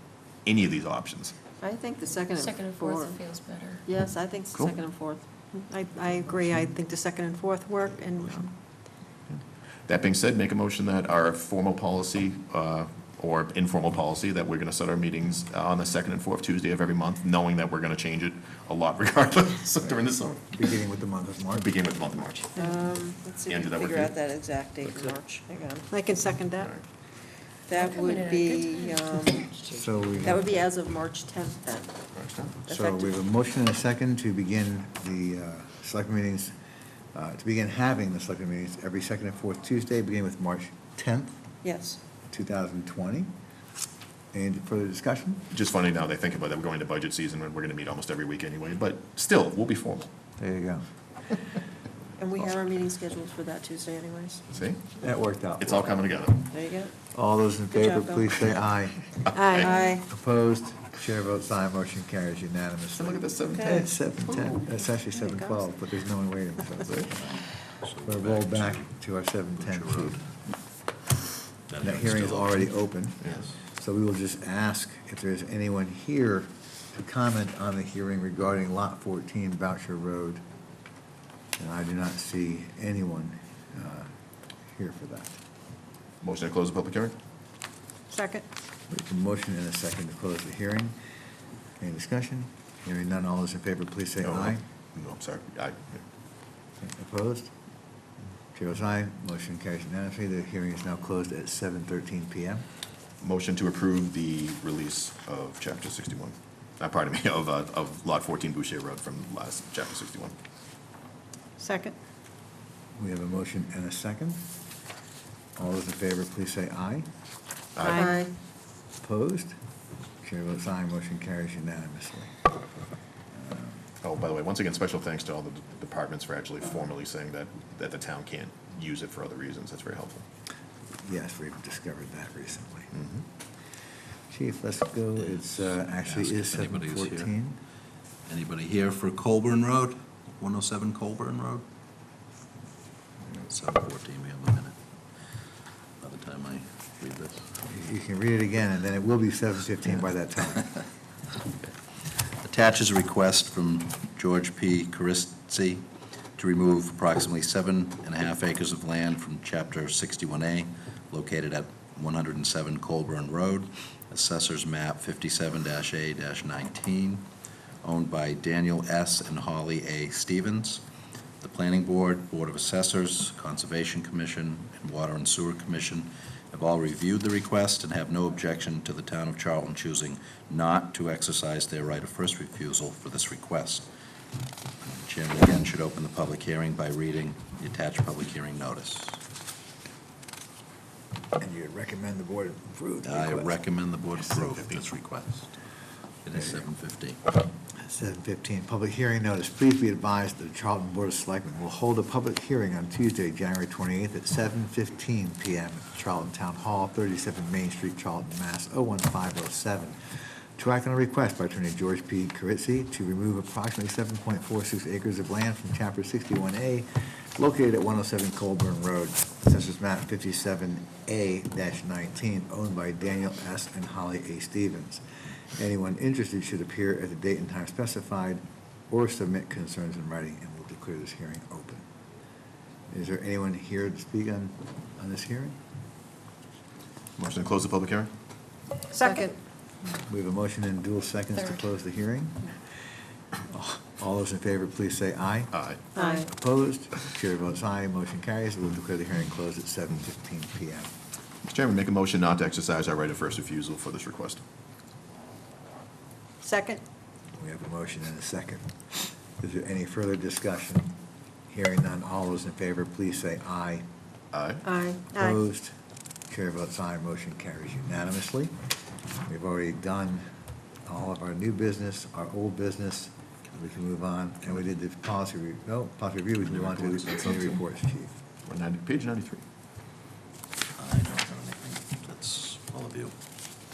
any of these options. I think the second Second and and fourth fourth. feels better. Yes, I think it's the Cool. second and fourth. I, I agree, I think the second and fourth work, and um, That being said, make a motion that our formal policy, uh, or informal policy, that we're going to set our meetings on the second and fourth Tuesday of every month, knowing that we're going to change it a lot regardless during the summer, Beginning with the month of March. beginning with the month of March. Um, Let's see, if we Andrew, that work can figure for you? out that exact date in March. Hang on. I can second that. That would coming in at a be, good um, So we, that would be as of March 10th then. so we have a motion and a second to begin the uh, select meetings, uh, to begin having the select meetings every second and fourth Tuesday, beginning with March 10th, Yes. 2020. Any further discussion? Just funny now they think about that, we're going to budget season, and we're going to meet almost every week anyway, but still, we'll be formal, There you go. And we have our meeting scheduled for that Tuesday anyways. see? That worked out. It's all coming together. There you go. All those in Good favor, job, Bill. please say aye. Aye. Opposed? Chair votes aye, motion carries unanimously. Look at this, seven Hey, ten. It's seven ten, it's actually seven twelve, but there's no one waiting, so we're rolled back to our seven ten food. That hearing is already open, Yes. so we will just ask if there's anyone here to comment on the hearing regarding lot fourteen Boucher Road. And I do not see anyone, uh, here for that. Motion to close the public hearing? Second? We have a motion and a second to close the hearing. Any discussion? Hearing none, all those in favor, please say No, aye. No, I'm sorry, aye. Opposed? Chair votes aye, motion carries unanimously. The hearing is now closed at seven thirteen PM. Motion to approve the release of chapter sixty-one, uh, pardon me, of, uh, of lot fourteen Boucher Road from last, chapter sixty-one. Second? We have a motion and a second. All those in favor, please say aye. Aye. Opposed? Chair votes aye, motion carries unanimously. Oh, by the way, once again, special thanks to all the d- departments for actually formally saying that, that the town can't use it for other reasons, that's very helpful. Yes, we've discovered that recently. Hmm. Mm-hmm. Chief, let's go. It's, uh, actually Ask is if seven anybody is here. fourteen. Anybody here for Colburn Road, 107 Colburn Road? 714, we have a minute. By the time I read this. You can read it again, and then it will be seven fifteen by that time. Attaches a request from George P. Carisci to remove approximately seven and a half acres of land from Chapter 61A, located at 107 Colburn Road, Assessor's Map 57-A-19, owned by Daniel S. and Holly A. Stevens. The Planning Board, Board of Assessors, Conservation Commission, and Water and Sewer Commission have all reviewed the request and have no objection to the town of Charlton choosing not to exercise their right of first refusal for this request. Chairman again should open the public hearing by reading the attached public hearing notice. And you recommend the board approve the I request? recommend the board approve this request. It is seven fifteen. Seven fifteen, public hearing notice. Please be advised that the Charlton Board of Selectmen will hold a public hearing on Tuesday, January twenty-eighth at seven fifteen PM at the Charlton Town Hall, thirty-seven Main Street, Charlton, Mass. 01507, To act on a request by Attorney George P. Caritzi to remove approximately seven point four six acres of land from chapter sixty-one A located at one oh seven Colburn Road, Census map fifty-seven A nineteen, owned by Daniel S. and Holly A. Stevens. Anyone interested should appear at the date and time specified or submit concerns in writing, and we'll declare this hearing open. Is there anyone here to speak on, on this hearing? Motion to close the public hearing? Second. We have a motion and dual seconds to Third. close the hearing. All those in favor, please say aye. Aye. Aye. Opposed? Chair votes aye, motion carries. We'll declare the hearing closed at 7:15 PM. Mr. Chairman, make a motion not to exercise our right of first refusal for this request. Second? We have a motion and a second. Is there any further discussion? Hearing none, all those in favor, please say aye. Aye. Aye. Opposed? Chair votes aye, motion carries unanimously. We've already done all of our new business, our old business, we can move on, and we did the policy, re- no, policy review, we can move on to the committee reports, chief. We're ninety, page ninety-three. I don't have anything. That's all of you.